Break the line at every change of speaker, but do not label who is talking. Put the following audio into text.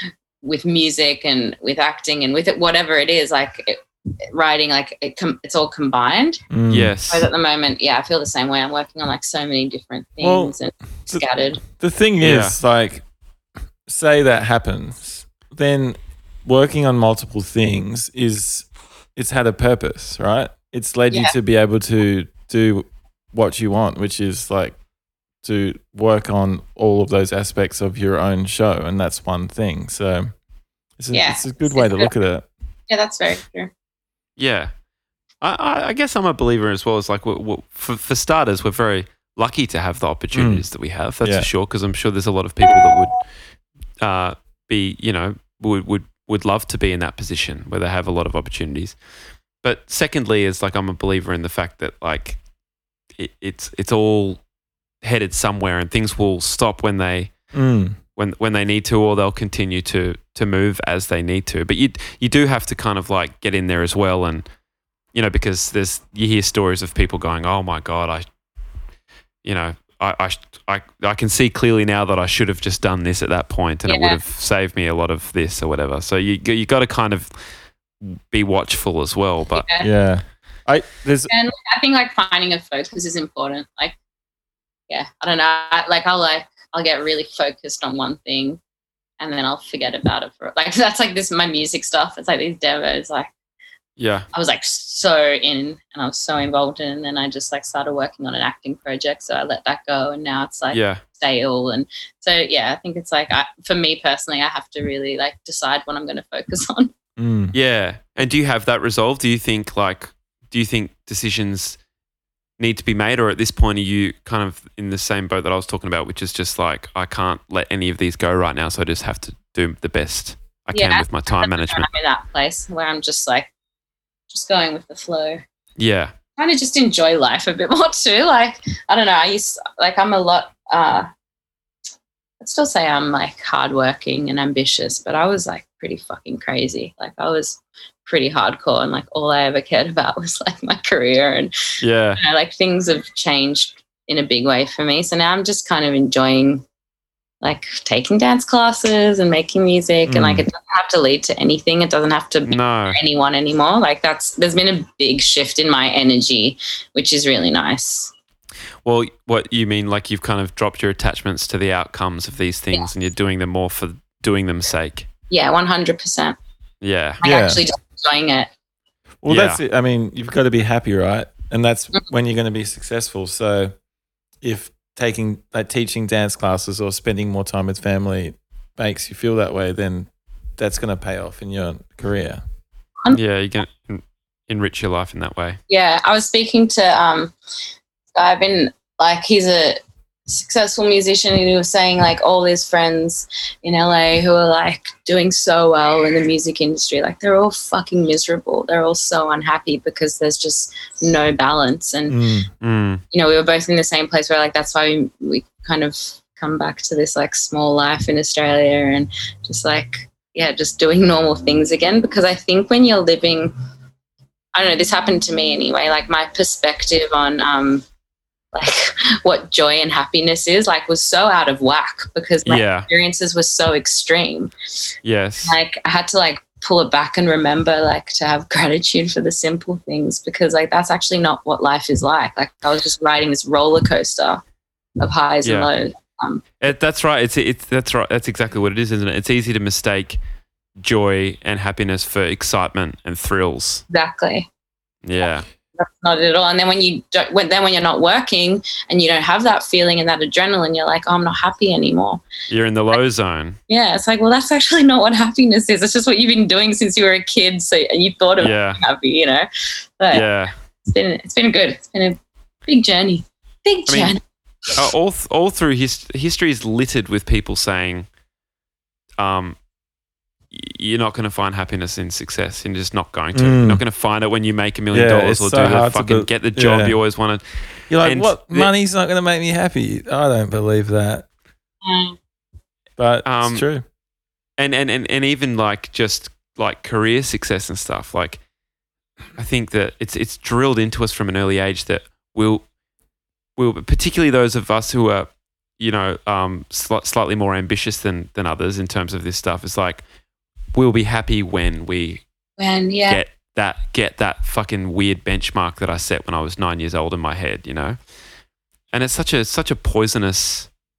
with music and with acting and with it, whatever it is, like it, writing, like it com- it's all combined.
Mm.
Yes.
Whereas at the moment, yeah, I feel the same way. I'm working on like so many different
Well,
things and scattered.
The thing
Yeah.
is, like, say that happens, then working on multiple things is it's had a purpose, right? It's led you
Yeah.
to be able to do what you want, which is like to work on all of those aspects of your own show, and that's one thing. So it's a,
Yeah.
it's a good way to look at it.
Yeah, that's very true.
Yeah. I, I, I guess I'm a believer as well. It's like, we we for, for starters, we're very lucky to have the opportunities that we have. That's
Yeah.
for sure. Because I'm sure there's a lot of people that would uh, be, you know, would, would, would love to be in that position where they have a lot of opportunities. But secondly, is like, I'm a believer in the fact that, like, it, it's, it's all headed somewhere and things will stop when they
Mm.
when when they need to, or they'll continue to to move as they need to. But you you do have to kind of like get in there as well, and you know because there's you hear stories of people going, oh my god, I, you know. I, I, sh- I, I can see clearly now that I should have just done this at that point and it would
Yeah.
have saved me a lot of this or whatever. So you you got to kind of be watchful as well. But
Yeah.
Yeah. I there's
and I think like finding a focus is important. Like, yeah, I don't know. I, like I'll like I'll get really focused on one thing, and then I'll forget about it for like that's like this my music stuff. It's like these demos. Like
yeah,
I was like so in and I was so involved in, and then I just like started working on an acting project, so I let that go, and now it's like
yeah,
stale. And so yeah, I think it's like I, for me personally, I have to really like decide what I'm going to focus on.
mm,
yeah. And do you have that resolve? Do you think like do you think decisions need to be made or at this point are you kind of in the same boat that I was talking about which is just like I can't let any of these go right now so I just have to do the best I can
Yeah.
with my time management.
I'm in that place where I'm just like just going with the flow.
Yeah.
kind of just enjoy life a bit more too. Like I don't know, I used like I'm a lot. Uh, I'd still say I'm like hardworking and ambitious, but I was like pretty fucking crazy. Like I was pretty hardcore, and like all I ever cared about was like my career, and
Yeah.
you know, like things have changed in a big way for me. So now I'm just kind of enjoying like taking dance classes and making music, and like
Mm.
it doesn't have to lead to anything. It doesn't have to be
No.
anyone anymore. Like that's there's been a big shift in my energy, which is really nice.
Well, what you mean like you've kind of dropped your attachments to the outcomes of these things and you're doing them more for doing them sake.
Yeah, one hundred percent.
Yeah.
I'm
Yeah.
actually just enjoying it.
Well,
Yeah.
that's it. I mean, you've got to be happy, right? And that's when you're going to be successful. So, if taking like teaching dance classes or spending more time with family makes you feel that way, then that's going to pay off in your career.
Yeah, you can en- enrich your life in that way.
Yeah, I was speaking to um, I've been like he's a successful musician, and he was saying like all his friends in LA who are like doing so well in the music industry, like they're all fucking miserable. They're all so unhappy because there's just no balance and.
Mm.
you know, we were both in the same place where like that's why we, we kind of come back to this like small life in Australia and just like yeah, just doing normal things again because I think when you're living I don't know, this happened to me anyway, like my perspective on um like what joy and happiness is like was so out of whack because my
Yeah.
experiences were so extreme.
Yes.
Like I had to like pull it back and remember like to have gratitude for the simple things because like that's actually not what life is like. Like I was just riding this roller coaster of highs
Yeah.
and lows.
It, that's right. It's it's that's right. That's exactly what it is, isn't it? It's easy to mistake joy and happiness for excitement and thrills.
Exactly.
Yeah.
That's not it at all. And then when you don't, when then when you're not working and you don't have that feeling and that adrenaline, you're like, oh, I'm not happy anymore.
You're in the low zone.
Yeah, it's like, well, that's actually not what happiness is. It's just what you've been doing since you were a kid, so and you thought of
Yeah.
happy, you know. But
Yeah.
it's been it's been good. It's been a big journey, big
I mean,
journey.
Uh, all th- all through his- history is littered with people saying, um, y- you're not going to find happiness in success. You're just not going to. You're
Mm.
not going to find it when you make a million
Yeah,
dollars
it's
or do
so
the
hard to
fucking
do-
get the job
yeah.
you always wanted.
You're like,
And
what?
the-
Money's not going to make me happy. I don't believe that.
Mm.
But
Um,
it's true.
and and and, and even like just like career success and stuff like i think that it's it's drilled into us from an early age that we'll we'll particularly those of us who are you know um sli- slightly more ambitious than than others in terms of this stuff is like we'll be happy when we
When yeah,
get that get that fucking weird benchmark that I set when I was nine years old in my head, you know? And it's such a such a poisonous